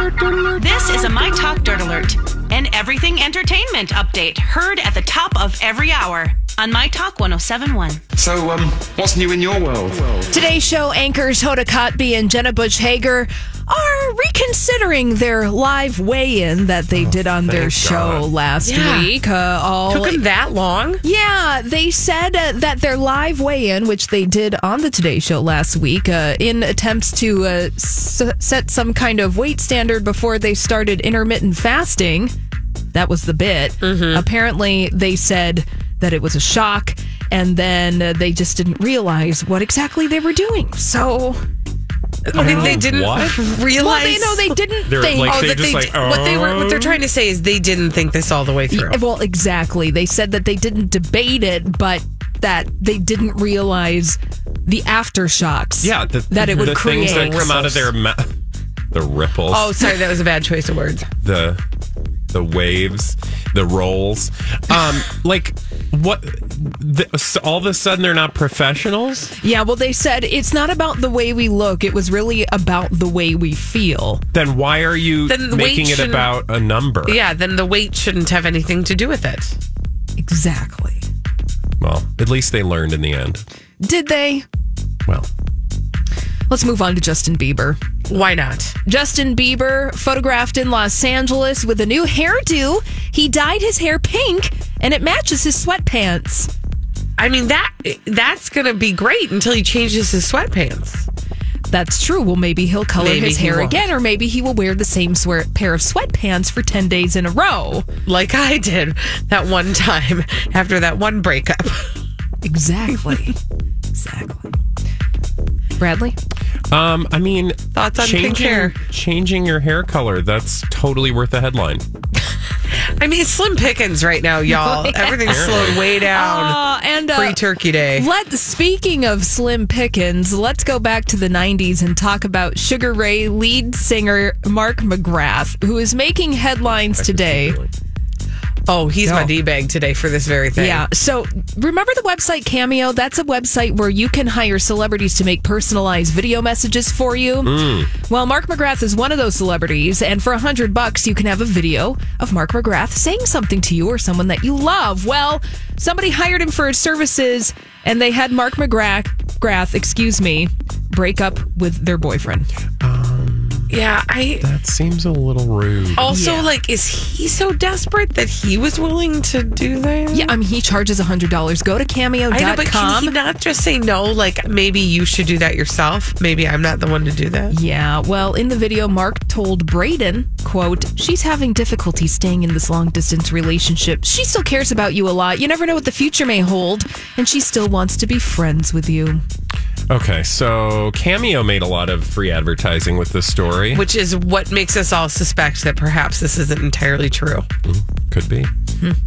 This is a My Talk Dirt Alert, an everything entertainment update heard at the top of every hour on My Talk 1071. So, um, what's new in your world? Today's show anchors Hoda Kotb and Jenna Bush Hager are reconsidering their live weigh-in that they did on their show last Yeah. week. Uh, all Took him that long? yeah, they said uh, that their live weigh-in, which they did on the Today Show last week, uh, in attempts to uh, s- set some kind of weight standard before they started intermittent fasting. That was the bit. Mm-hmm. Apparently, they said that it was a shock, and then uh, they just didn't realize what exactly they were doing. So, they didn't what? realize. well, they know they didn't They're think. like- Oh, They that they, just like, what they were what they're trying to say is they didn't think this all the way through. Yeah, "Oh, well, exactly. They said that they didn't debate it, but that they didn't realize the aftershocks. Yeah, the, that it would the create. things that come out of their mouth, the ripples, Oh, sorry, that was a bad choice of words. the the waves, the rolls. Um, like what? The, so all of a sudden, they're not professionals. yeah, well, they said it's not about the way we look. It was really about the way we feel. Then why are you Then the weight making it shouldn't- about a number? Yeah, then the weight shouldn't have anything to do with it. Exactly. Well, at least they learned in the end. Did they? Well, Let's move on to Justin Bieber. Why not? Justin Bieber photographed in Los Angeles with a new hairdo. He dyed his hair pink and it matches his sweatpants. I mean that that's gonna be great until he changes his sweatpants. That's true. Well, maybe he'll color Maybe his he hair won't. again, or maybe he will wear the same swear- pair of sweatpants for 10 days in a row. Like I did that one time after that one breakup. Exactly. exactly. Bradley? um, I mean, Thoughts on pink changing, hair? Changing your hair color—that's totally worth a headline. I mean it's slim pickings right now, y'all. Everything's slowed way down. Uh, and uh, Um, Free turkey day. Let speaking of Slim Pickens, let's go back to the 90s and talk about Sugar Ray lead singer Mark McGrath, who is making headlines today. Oh, he's my D bag today for this very thing. Yeah. So remember the website Cameo? That's a website where you can hire celebrities to make personalized video messages for you. Well, Mark McGrath is one of those celebrities, and for a hundred bucks, you can have a video of Mark McGrath saying something to you or someone that you love. Well, somebody hired him for his services, and they had Mark McGrath, McGrath, excuse me, break up with their boyfriend. Yeah, I That seems a little rude. also like is he so desperate that he was willing to do that? Yeah, I mean, he charges a hundred dollars. Go to Cameo.com. I know, but can he not just say no? Like maybe you should do that yourself. Maybe I'm not the one to do that. Yeah, well, in the video, Mark told Braden, quote, she's having difficulty staying in this long distance relationship. She still cares about you a lot. You never know what the future may hold, and she still wants to be friends with you. Okay, so Cameo made a lot of free advertising with this story. Which is what makes us all suspect that perhaps this isn't entirely true. Could be.